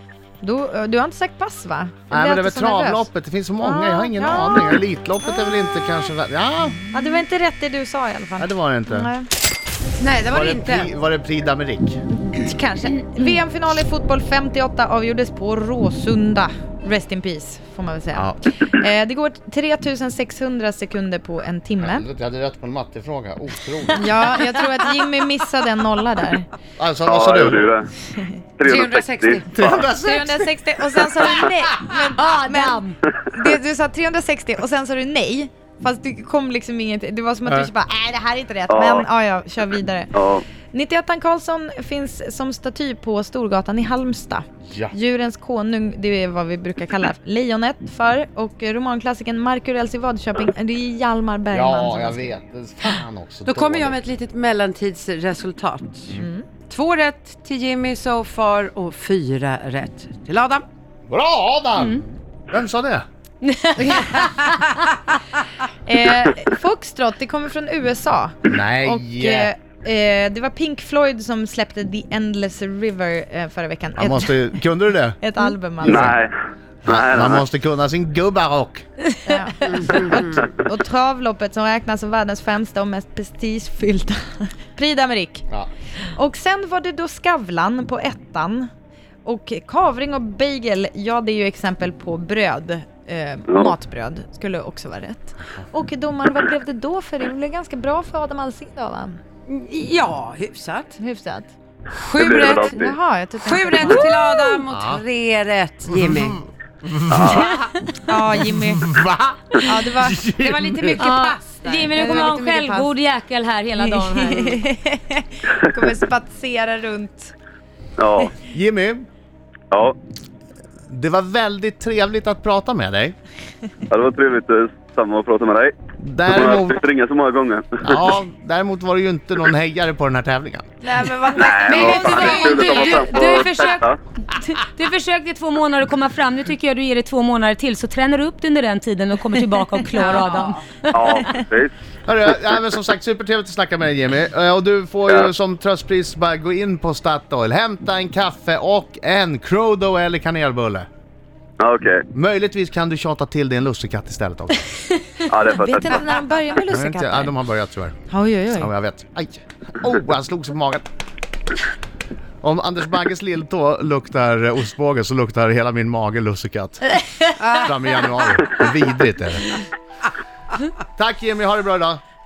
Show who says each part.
Speaker 1: Du, du har inte sagt pass va? Du
Speaker 2: Nej men
Speaker 1: lät
Speaker 2: det är väl
Speaker 1: så nervös.
Speaker 2: travloppet, det finns så många, jag har ingen
Speaker 1: Ja.
Speaker 2: aning. Elitloppet är väl inte kanske... Ja,
Speaker 1: Ja, det var inte rätt det du sa i alla fall.
Speaker 2: nej det var det inte.
Speaker 1: Nej. Nej, det var,
Speaker 2: Var
Speaker 1: det
Speaker 2: det,
Speaker 1: inte.
Speaker 2: pri, var det Prix d'Amérique?
Speaker 1: Kanske. VM-final i fotboll 58 avgjordes på Råsunda. Rest in peace, får man väl säga. Eh, det går 3600 sekunder på en timme.
Speaker 2: Jag hade rätt på en mattefråga, otroligt.
Speaker 1: Ja, jag tror att Jimmy missade en nolla där.
Speaker 2: Alltså vad
Speaker 3: Ja,
Speaker 2: sa
Speaker 3: jag gjorde ju
Speaker 2: du?
Speaker 3: det. 360.
Speaker 2: 360?
Speaker 1: 360 och sen sa du nej.
Speaker 4: Adam!
Speaker 1: Det, du sa 360 och sen sa du nej. Fast det kom liksom inget. Det var som att
Speaker 2: Nej.
Speaker 1: du bara, nej det här är inte rätt.
Speaker 3: Ja.
Speaker 1: Men ja, ja, kör vidare.
Speaker 3: Ja,
Speaker 1: 91an Karlsson finns som staty på Storgatan i Halmstad.
Speaker 2: Ja.
Speaker 1: Djurens konung, det är vad vi brukar kalla lejonet för. Och romanklassikern Markurells i Vadköping, det är Hjalmar Bergman.
Speaker 2: Ja,
Speaker 1: som
Speaker 2: jag
Speaker 1: har skrivit.
Speaker 2: vet. Fan också.
Speaker 5: Då kommer jag med
Speaker 2: dåligt.
Speaker 5: ett litet mellantidsresultat. Två rätt till Jimmy so far och fyra rätt till Adam.
Speaker 2: Bra Adam! Vem sa det?
Speaker 1: Eh, Foxtrot, det kommer från USA.
Speaker 2: Nej!
Speaker 1: Och eh, eh, det var Pink Floyd som släppte The Endless River eh, förra veckan.
Speaker 2: man
Speaker 1: Ett,
Speaker 2: måste, ju- kunde du det?
Speaker 1: ett album alltså.
Speaker 3: Nej. Nej, nej,
Speaker 2: Man
Speaker 3: nej.
Speaker 2: måste kunna sin gubbarock.
Speaker 1: Ja. Och, och travloppet som räknas som världens främsta och mest prestigefyllda. Prix d'Amérique.
Speaker 2: Ja.
Speaker 1: Och sen var det då Skavlan på ettan. Och kavring och bagel, ja det är ju exempel på bröd. Eh, matbröd skulle också vara rätt. Och domaren, vad blev det då för det? Det blev ganska bra för Adam Alsing då va?
Speaker 5: Ja, hyfsat.
Speaker 1: Hyfsat.
Speaker 5: Sju
Speaker 3: blir väl
Speaker 5: rätt.
Speaker 3: alltid.
Speaker 1: Jaha, jag tyckte...
Speaker 5: Sju rätt till Adam
Speaker 2: Ja.
Speaker 5: och tre rätt Jimmy.
Speaker 1: Ja, Jimmy.
Speaker 2: Va?
Speaker 1: Ja, det var...
Speaker 5: Det var lite mycket
Speaker 4: Ja,
Speaker 5: pass där.
Speaker 4: Ah, Jimmy, du
Speaker 1: Det
Speaker 4: kommer
Speaker 1: var
Speaker 4: ha en
Speaker 1: lite mycket
Speaker 4: självgod jäkel här hela dagen. Här.
Speaker 1: Kommer spatsera runt.
Speaker 3: Ja.
Speaker 2: Jimmy,
Speaker 3: Ja.
Speaker 2: det var väldigt trevligt att prata med dig.
Speaker 3: ja, det var trevligt. eh, Samma att prata med dig. Jag har
Speaker 2: Däremot,
Speaker 3: fått ringa så många gånger.
Speaker 2: Äh, ja, däremot var det ju inte någon hejare på den här tävlingen.
Speaker 1: Nej, men vad
Speaker 3: Nej,
Speaker 4: vet du
Speaker 3: vad fan,
Speaker 4: vad?
Speaker 3: det är kul att komma fram
Speaker 4: Du- du-
Speaker 3: på
Speaker 4: du
Speaker 3: och
Speaker 4: försöker-
Speaker 3: testa.
Speaker 4: Du försökte i två månader att komma fram. Nu tycker jag du ger det två månader till. Så tränar du upp dig under den tiden och kommer tillbaka och klår Adam.
Speaker 3: Ja, precis.
Speaker 2: Hörru, ja, men som sagt, supertrevligt att snacka med dig Jimmy. Eh, Och du får ju
Speaker 3: Ja.
Speaker 2: som tröstpris bara gå in på Statoil, hämta en kaffe och en Crodo eller kanelbulle.
Speaker 3: Ja, okej.
Speaker 2: Möjligtvis kan du tjata till dig en lussekatt istället också.
Speaker 3: Ja, det
Speaker 1: Vet
Speaker 3: fattar
Speaker 1: inte
Speaker 3: jag.
Speaker 1: när de börjar
Speaker 2: Jag
Speaker 1: med
Speaker 2: vet inte, Ja,
Speaker 1: lussekatter.
Speaker 2: de har börjat tyvärr.
Speaker 1: Oj, oj,
Speaker 2: Ja,
Speaker 1: oj.
Speaker 2: jag vet. Aj! Oh, han slog sig på magen. Om Anders Bagges lilltå luktar eh, ostbåge så luktar hela min mage lussekatt. Fram i januari. Vidrigt är det. Tack Jimmy, ha det bra idag.